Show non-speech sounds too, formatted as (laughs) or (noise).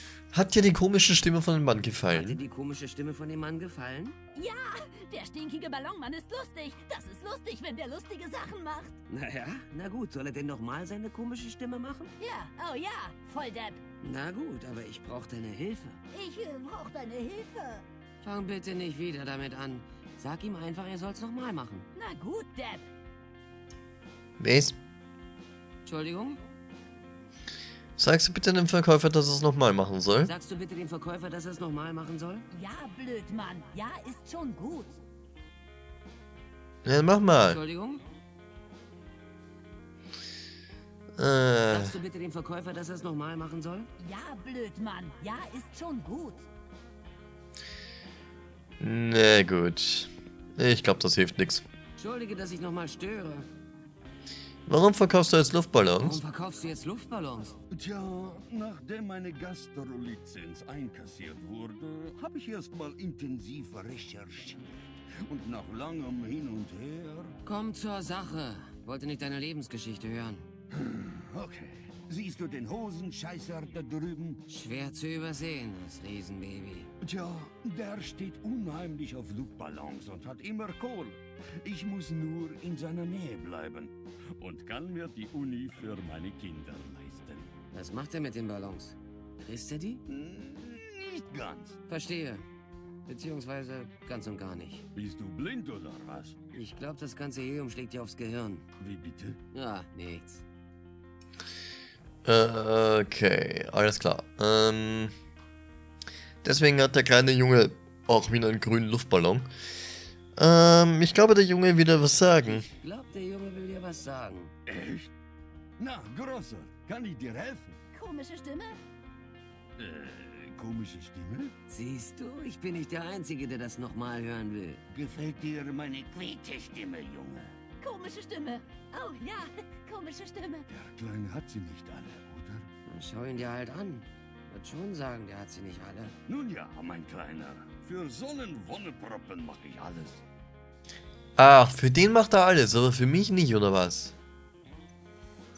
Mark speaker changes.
Speaker 1: Hat dir die komische Stimme von dem Mann
Speaker 2: Hat dir
Speaker 1: gefallen?
Speaker 2: die komische Stimme von dem Mann gefallen?
Speaker 3: Ja, der stinkige Ballonmann ist lustig. Das ist lustig, wenn der lustige Sachen macht.
Speaker 2: Naja, na gut, soll er denn nochmal seine komische Stimme machen?
Speaker 3: Ja, oh ja, voll Depp.
Speaker 2: Na gut, aber ich brauche deine Hilfe.
Speaker 3: Ich äh, brauch deine Hilfe.
Speaker 2: Fang bitte nicht wieder damit an. Sag ihm einfach, er soll's nochmal machen.
Speaker 3: Na gut, Depp.
Speaker 1: Was?
Speaker 2: Entschuldigung?
Speaker 1: Sagst du bitte dem Verkäufer, dass er es nochmal machen soll?
Speaker 2: Sagst du bitte dem Verkäufer, dass er es nochmal machen soll?
Speaker 3: Ja, Blödmann. Ja, ist schon gut.
Speaker 1: Ja, mach mal.
Speaker 2: Entschuldigung?
Speaker 1: Äh,
Speaker 2: Sagst du bitte dem Verkäufer, dass er es nochmal machen soll?
Speaker 3: Ja, Blödmann. Ja, ist schon gut.
Speaker 1: na gut. Ich glaube, das hilft nichts.
Speaker 2: Entschuldige, dass ich nochmal störe.
Speaker 1: Warum verkaufst du jetzt
Speaker 2: Warum
Speaker 1: Luftballons?
Speaker 2: verkaufst du jetzt Luftballons?
Speaker 4: Tja, nachdem meine Gastrolizenz einkassiert wurde, habe ich erstmal intensiv recherchiert. Und nach langem Hin und Her...
Speaker 2: Komm zur Sache. Wollte nicht deine Lebensgeschichte hören.
Speaker 4: Okay. Siehst du den Hosenscheißer da drüben?
Speaker 2: Schwer zu übersehen, das Riesenbaby.
Speaker 4: Tja, der steht unheimlich auf Luftballons und hat immer Kohle. Ich muss nur in seiner Nähe bleiben und kann mir die Uni für meine Kinder leisten.
Speaker 2: Was macht er mit den Ballons? Frisst er die?
Speaker 4: Nicht ganz.
Speaker 2: Verstehe. Beziehungsweise ganz und gar nicht.
Speaker 4: Bist du blind oder was?
Speaker 2: Ich glaube, das ganze Helium schlägt dir aufs Gehirn.
Speaker 4: Wie bitte?
Speaker 2: Ja, nichts.
Speaker 1: Äh, okay, alles klar. Ähm, deswegen hat der kleine Junge auch wieder einen grünen Luftballon. Ähm, ich glaube, der Junge will wieder was sagen.
Speaker 2: Ich glaube, der Junge will dir was sagen.
Speaker 4: Echt? Na, Großer, kann ich dir helfen?
Speaker 3: Komische Stimme?
Speaker 4: Äh, komische Stimme?
Speaker 2: Siehst du, ich bin nicht der Einzige, der das nochmal hören will.
Speaker 4: Gefällt dir meine quiete Stimme, Junge?
Speaker 3: Komische Stimme. Oh ja, (laughs) komische Stimme.
Speaker 4: Der Kleine hat sie nicht alle, oder?
Speaker 2: Dann schau ihn dir halt an. Wird schon sagen, der hat sie nicht alle.
Speaker 4: Nun ja, mein Kleiner. Für so einen Wonneproppen mache ich alles.
Speaker 1: Ach, für den macht er alles, aber für mich nicht, oder was?